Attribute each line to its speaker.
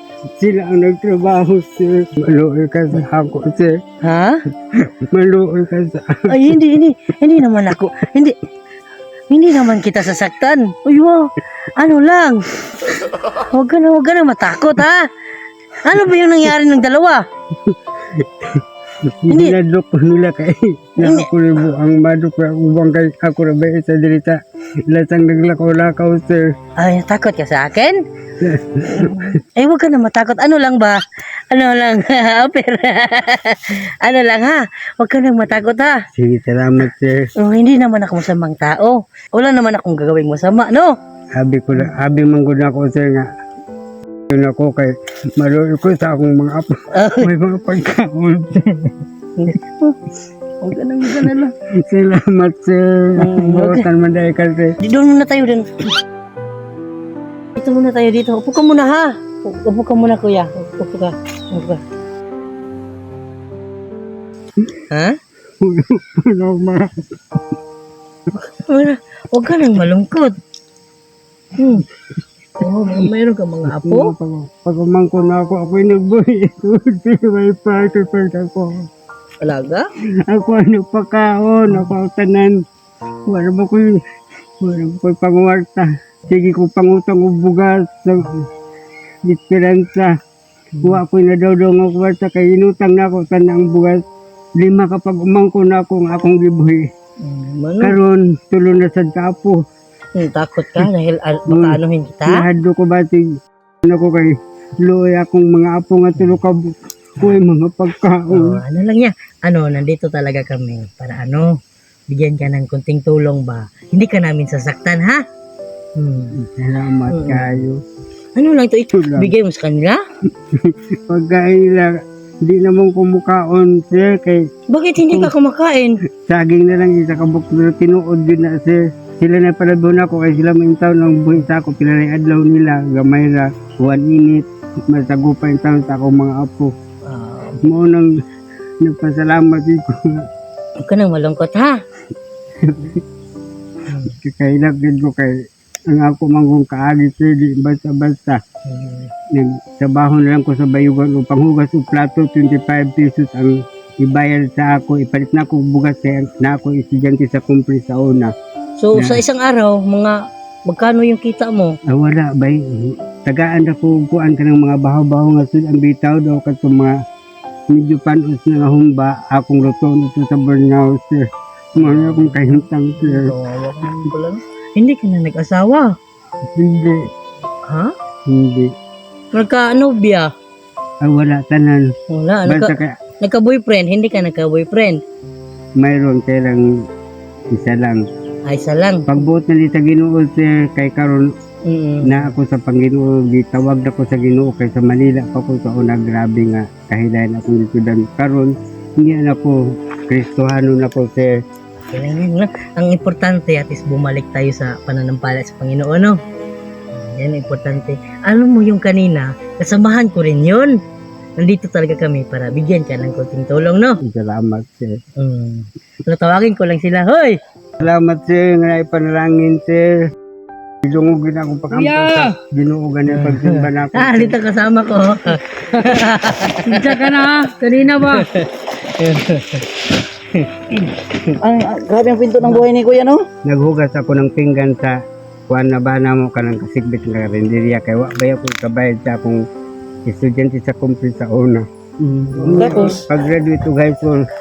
Speaker 1: sila ang nagtrabaho sir. Maluoy ka sa ako sir.
Speaker 2: ha?
Speaker 1: Maluoy ka sa
Speaker 2: Ay, hindi, hindi. Hindi naman ako. Hindi. Hindi naman kita sasaktan. Uy, wow. Ano lang. Huwag ka na, huwag ka na matakot, ha? Ano ba yung nangyari ng dalawa? Hindi.
Speaker 1: Hinadlok ko nila kay na ako ribo ang madok na ubang kay ako na ba sa diri sa lasang naglakaw-lakaw sir.
Speaker 2: Ay, takot ka sa akin? Ay, huwag ka na matakot. Ano lang ba? Ano lang, Pero, ano lang ha? Huwag ka nang matakot ha?
Speaker 1: Sige, salamat sir.
Speaker 2: Oh, hindi naman ako masamang tao. Wala naman akong gagawing masama, no?
Speaker 1: Habi ko na, habi man gud ako sir nga. Yun ako kay maluoy ko sa akong mga apo. May mga pagkaon.
Speaker 2: Huwag ka nang magalala.
Speaker 1: Salamat sir.
Speaker 2: Okay.
Speaker 1: Bukan man dahil ka sir.
Speaker 2: Di doon muna tayo din. Dito muna tayo dito. Upo ka muna ha. Upo ka muna kuya. Upo ka. Upo ka. Ha?
Speaker 1: Ano ma?
Speaker 2: Huwag ka nang malungkot. Hmm. Oh, mayroon ka mga apo?
Speaker 1: Pag, umangko na ako, ako'y nagbuhay. May part ako.
Speaker 2: Talaga?
Speaker 1: Ako ano pagkaon, ako ang tanan. Wala ba ko yun? Wala ba ko panguwarta. Sige ko pangutang og bugas sa diferensya. Kuha ko na daw daw kwarta kay inutang na ako tanang bugas. Lima kapag umangko na ako ang akong gibuhi.
Speaker 2: Mano?
Speaker 1: Karon tulo na sad kapo.
Speaker 2: Hmm, takot ka dahil al- baka anuhin kita?
Speaker 1: Nahadlo ko ba sig ano ko kay luoy akong mga apo nga tulo ka bu- kuy mga
Speaker 2: Oh,
Speaker 1: pagkaon.
Speaker 2: ano lang yan. Ano, nandito talaga kami para ano, bigyan ka ng kunting tulong ba? Hindi ka namin sasaktan, ha? Hmm.
Speaker 1: Salamat
Speaker 2: Mm.
Speaker 1: kayo.
Speaker 2: Ano lang to?
Speaker 1: Ito lang.
Speaker 2: Bigay mo sa kanila?
Speaker 1: Pagkain lang, di naman kumukaon sir kay
Speaker 2: Bakit hindi ka kumakain?
Speaker 1: saging na lang isa kabuk pero tinuod din na sir. Sila na pala doon ako kay sila may taon ng buhay sa ako pila na adlaw nila gamay ra one minute masago pa yung taon sa akong mga apo.
Speaker 2: Ah,
Speaker 1: Mo nang nagpasalamat ko
Speaker 2: Huwag ka nang malungkot, ha?
Speaker 1: kakailap din ko kay ang ako manggong kaagi di basta-basta.
Speaker 2: Hmm.
Speaker 1: Nagtrabaho na lang ko sa bayugan upang hugas o plato 25 pesos ang ibayad sa ako ipalit na ako bugas kaya na ako estudyante sa kumpre sa una.
Speaker 2: So,
Speaker 1: Yeah.
Speaker 2: sa isang araw, mga Magkano yung kita mo?
Speaker 1: Ah, wala bay. Tagaan ako kuan ka ng mga bahaw-bahaw nga sud ang bitaw daw ka mga medyo panos na nga humba akong luton ito sa burnout sir. Mga akong kahintang sir.
Speaker 2: Hindi ka na nag-asawa.
Speaker 1: Hindi,
Speaker 2: Ha?
Speaker 1: hindi.
Speaker 2: Nagka-nobya?
Speaker 1: Ah, wala tanan.
Speaker 2: Wala.
Speaker 1: Basta
Speaker 2: Nagka,
Speaker 1: ka,
Speaker 2: nagka-boyfriend? Hindi ka nagka-boyfriend?
Speaker 1: mayroon kailang isa lang.
Speaker 2: Ay, isa lang.
Speaker 1: Pagbuot na sa Ginoo sir kay karon
Speaker 2: Mm.
Speaker 1: na ako sa Panginoon gitawag na ko sa Ginoo kay sa Manila pa ko sa una grabe nga kahilayan akong litudan karon hindi na ako Kristohano na ko sir
Speaker 2: Kailangan na. Ang importante at is bumalik tayo sa pananampala sa Panginoon, no? Yan ang importante. Alam mo yung kanina, kasamahan ko rin yun. Nandito talaga kami para bigyan ka ng konting tulong, no?
Speaker 1: salamat sir
Speaker 2: Mm. So, tawagin ko lang sila, Hoy!
Speaker 1: Salamat sir nga ipanalangin sir Idungugin akong pagkampo sa Ginoo ganyan pagsimba na ako
Speaker 2: Ah, dito kasama ko.
Speaker 3: Sinsa ka na ha? Kanina ba?
Speaker 4: Ang ah, grabe ang pinto ng buhay ni Kuya no.
Speaker 1: naghugas ako ng pinggan sa kuan na ba na mo kanang kasigbit ng karinderya kay wa ba ako kabayad sa akong estudyante sa kumpre sa una
Speaker 4: Tapos
Speaker 1: pag graduate ko high school